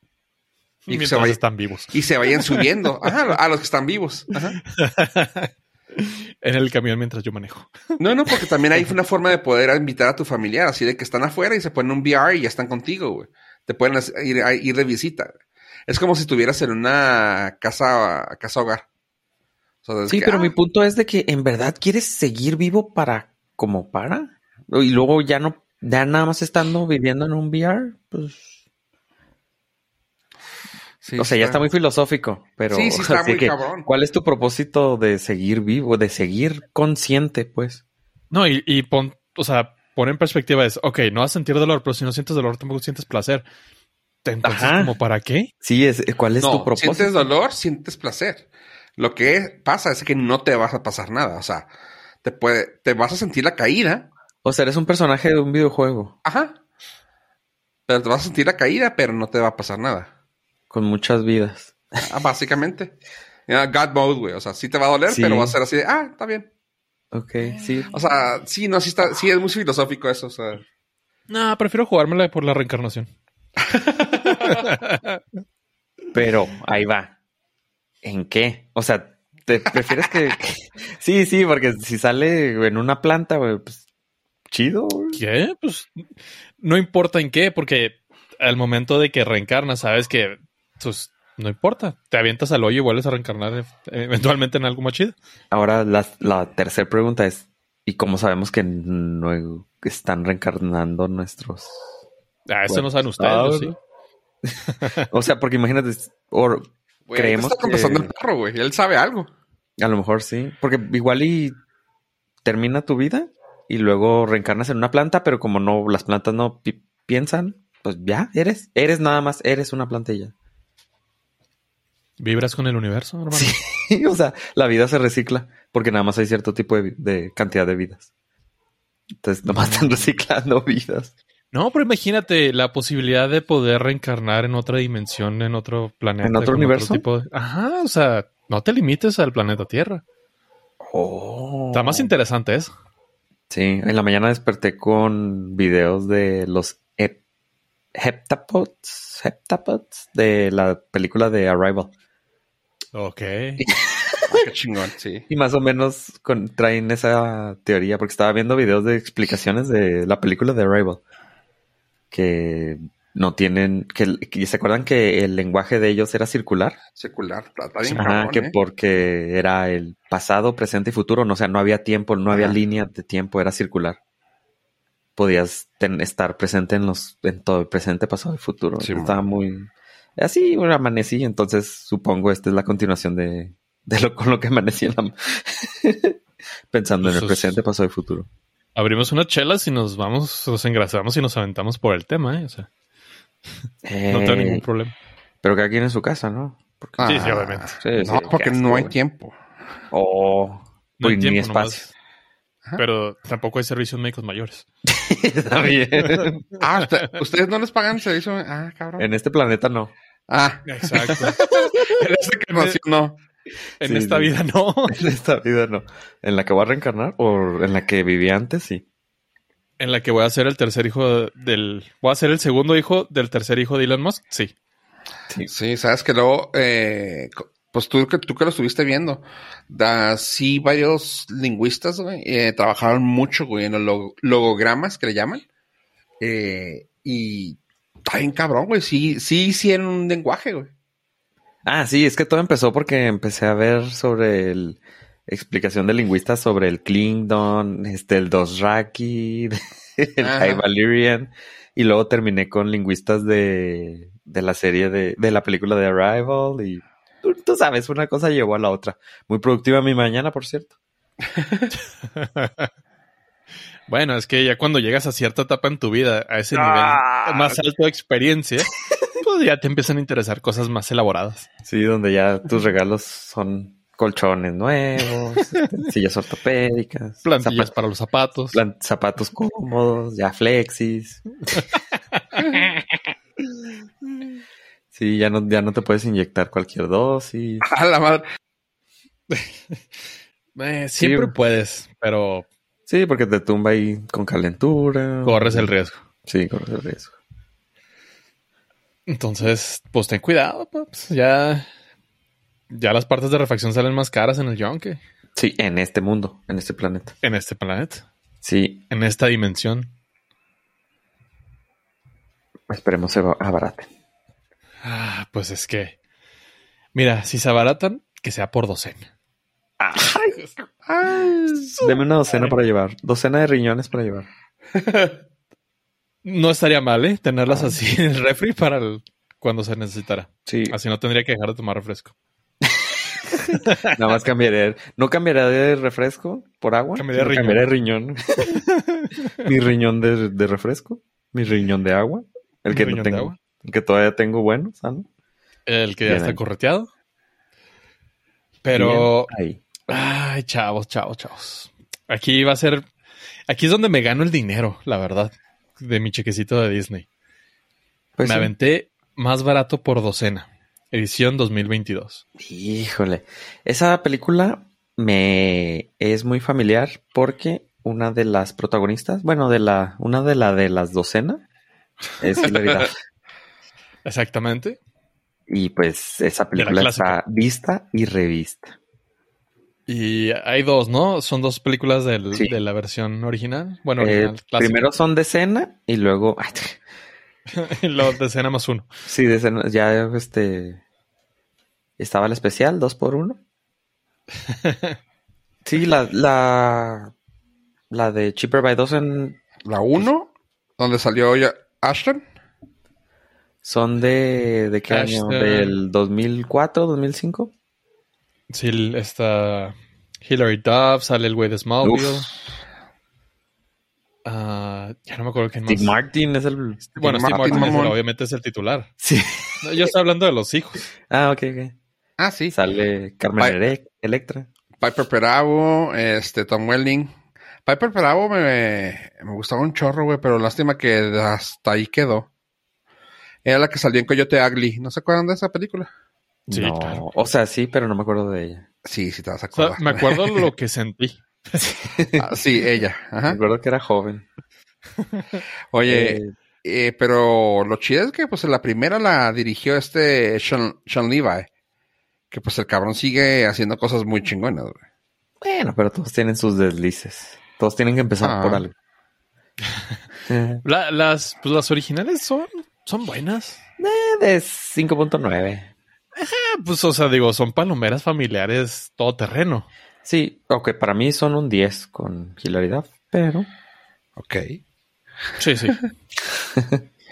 Y que se Mientras vaya- están vivos. Y se vayan subiendo. Ajá, a los que están vivos. Ajá. En el camión mientras yo manejo. No, no, porque también hay una forma de poder invitar a tu familiar, así de que están afuera y se ponen un VR y ya están contigo, güey. Te pueden ir, ir de visita. güey. Es como si estuvieras en una casa, casa hogar. O sea, es Sí, que, pero ah, mi punto es de que en verdad quieres seguir vivo para como para y luego ya no ya nada más estando viviendo en un VR, pues sí, o sea, ya está muy filosófico, pero Sí, sí está así muy que, cabrón. ¿cuál es tu propósito de seguir vivo, de seguir consciente, pues? No, y, y pon, o sea, pon en perspectiva es, ok, no vas a sentir dolor, pero si no sientes dolor, tampoco sientes placer. Entonces, Ajá. ¿como para qué? Sí, es ¿cuál es tu propósito? sientes dolor, sientes placer. Lo que pasa es que no te vas a pasar nada. O sea, te puede, te vas a sentir la caída. O sea, eres un personaje de un videojuego Ajá. Pero te vas a sentir la caída, pero no te va a pasar nada. con muchas vidas. Ah, básicamente. God mode, güey. O sea, sí te va a doler, Sí. pero va a ser así de, ah, está bien. Ok, sí. O sea, sí, no, sí está, sí es muy filosófico eso. O sea, No, prefiero jugármela por la reencarnación. Pero ahí va. ¿En qué? O sea, ¿te prefieres que, Sí, sí, porque si sale en una planta, pues chido. ¿Qué? Pues no importa en qué, porque al momento de que reencarnas, sabes que pues, no importa. Te avientas al hoyo y vuelves a reencarnar eventualmente en algo más chido. Ahora la, la tercera pregunta es, ¿y cómo sabemos que no están reencarnando nuestros... Ah, eso Bueno, no saben ustedes, ah, sí. O sea, porque imagínate, o güey, Creemos está que- el perro, güey. Él sabe algo. a lo mejor sí, porque igual y termina tu vida y luego reencarnas en una planta, pero como no las plantas no pi- piensan, pues ya eres, eres nada más, eres una ya. ¿Vibras con el universo, hermano? Sí. o sea, la vida se recicla porque nada más hay cierto tipo de, cantidad de vidas. Entonces, nomás están reciclando vidas. No, pero imagínate la posibilidad de poder reencarnar en otra dimensión, en otro planeta. ¿En otro universo? tipo de- Ajá, o sea, no te limites al planeta Tierra. Oh. Está más interesante eso. Sí, en la mañana desperté con videos de los hep- heptapods, heptapods de la película de Arrival. Ok. Ah, qué chingón, sí. Y más o menos con- traen esa teoría, porque estaba viendo videos de explicaciones de la película de Arrival. Que no tienen, que, que se acuerdan que el lenguaje de ellos era circular. Secular. Está, está bien Ajá, cabrón, que ¿eh? porque era el pasado, presente y futuro. No, o sea, no había tiempo, no había línea de tiempo, era circular. Podías ten- estar presente en los, en todo el presente, pasado y futuro. Sí, Estaba muy así, bueno, amanecí, entonces supongo esta es la continuación de, de lo con lo que amanecí en la- pensando en el es- presente, pasado y futuro. Abrimos unas chelas y nos vamos, nos engrasamos y nos aventamos por el tema, ¿eh? O sea, no tengo Eh, ningún problema. pero cada quien en su casa, ¿no? Porque- Sí, sí, obviamente. Sí, no, sí, porque no hay tiempo. Oh, No hay pues, ni tiempo espacio. nomás. Pero tampoco hay servicios médicos mayores. Está bien. Ah, usted- ustedes no les pagan servicio. Ah, cabrón. en este planeta no. Ah, Exacto. en esta encarnación no. En Sí, esta sí. vida no. En esta vida no. ¿En la que voy a reencarnar o en la que viví antes? Sí. En la que voy a ser el tercer hijo del. Voy a ser el segundo hijo del tercer hijo de Elon Musk. Sí. Sí, sabes que luego, eh, pues tú que, tú que lo estuviste viendo, da, sí, varios lingüistas, güey, eh, trabajaron mucho, güey, en los logo- logogramas que le llaman. Eh, y está bien cabrón, güey, sí, sí hicieron un lenguaje, güey. Ah, sí, es que todo empezó porque empecé a ver sobre el explicación de lingüistas sobre el Klingon, este, el Dosraki, el Ajá. High Valyrian, y luego terminé con lingüistas de, de la serie de, de la película de Arrival, y tú, tú sabes, una cosa llevó a la otra. Muy productiva mi mañana, por cierto. Bueno, es que ya cuando llegas a cierta etapa en tu vida, a ese Ah. nivel más alto de experiencia, pues ya te empiezan a interesar cosas más elaboradas. Sí, donde ya tus regalos son colchones nuevos, sillas ortopédicas, Plantillas para los zapatos. zapatos cómodos, ya flexis. Sí, ya no, ya no te puedes inyectar cualquier dosis. A la madre. Eh, siempre Sí. puedes, pero Sí, porque te tumba ahí con calentura. corres el riesgo. Sí, corres el riesgo. Entonces, pues ten cuidado, paps. Ya, ya las partes de refacción salen más caras en el yonke, Sí, en este mundo, en este planeta. en este planeta, Sí, en esta dimensión. esperemos se abaraten. Ah, pues es que, mira, si se abaratan, que sea por docena. Deme una docena para llevar. Docena de riñones para llevar. No estaría mal, ¿eh? Tenerlas así en el refri para el- cuando se necesitara. Sí, Así no tendría que dejar de tomar refresco. nada más cambiaré. ¿No cambiaré de refresco por agua? Cambiaré riñón. cambiaré riñón. Mi riñón de, de refresco. Mi riñón de agua. El que no tengo. agua. El que todavía tengo bueno, sano. El que ya Bien está ahí. correteado. Pero, ahí. Ay, chavos, chavos, chavos. Aquí va a ser, aquí es donde me gano el dinero, la verdad, de mi chequecito de Disney. Pues me sí. aventé más barato por docena. Edición 2022. Híjole, esa película me es muy familiar porque una de las protagonistas, bueno, de la, una de la de las docenas es Hilary Duff. Exactamente. Y pues esa la película está vista y revista. Y hay dos, ¿no? Son dos películas del- Sí. de la versión original. Bueno, Eh, original, primero son de escena y luego, y luego de escena más uno. sí, de escena, ya este estaba el especial, dos por uno. Sí, la, la, la de Cheaper by Dozen La 1, donde salió ya Ashton. son de, ¿de qué año? ¿Del 2004, 2005? Sí, el- está Hilary Duff, sale el güey de Smallville. Ah, ya no me acuerdo quién más. Steve Martin es el... Bueno, Steve Martin, Martin es el- obviamente es el titular. Sí. No, yo estoy hablando de los hijos. Ah, ok, ok. Ah, sí. Sale Carmen Electra. Piper Perabo, este, Tom Welling. Piper Perabo me, me gustaba un chorro, güey, pero lástima que hasta ahí quedó. Era la que salió en Coyote Ugly. ¿No se acuerdan de esa película? Sí, no, claro. o sea, sí, pero no me acuerdo de ella. Sí, sí te vas a O sea, acordar. me acuerdo lo que sentí. Ah, sí, ella. Me Ajá. acuerdo que era joven. Oye, Eh, eh, pero lo chido es que pues la primera la dirigió este Sean, Sean Levi. Que pues el cabrón sigue haciendo cosas muy chingonas, güey. bueno, pero todos tienen sus deslices. Todos tienen que empezar Ah. por algo. Eh, La- las, pues las originales son, son buenas. de 5.9. Ah, pues, o sea, digo, son palomeras familiares todoterreno. Sí, ok, para mí son un 10 con hilaridad, pero Ok. Sí, sí.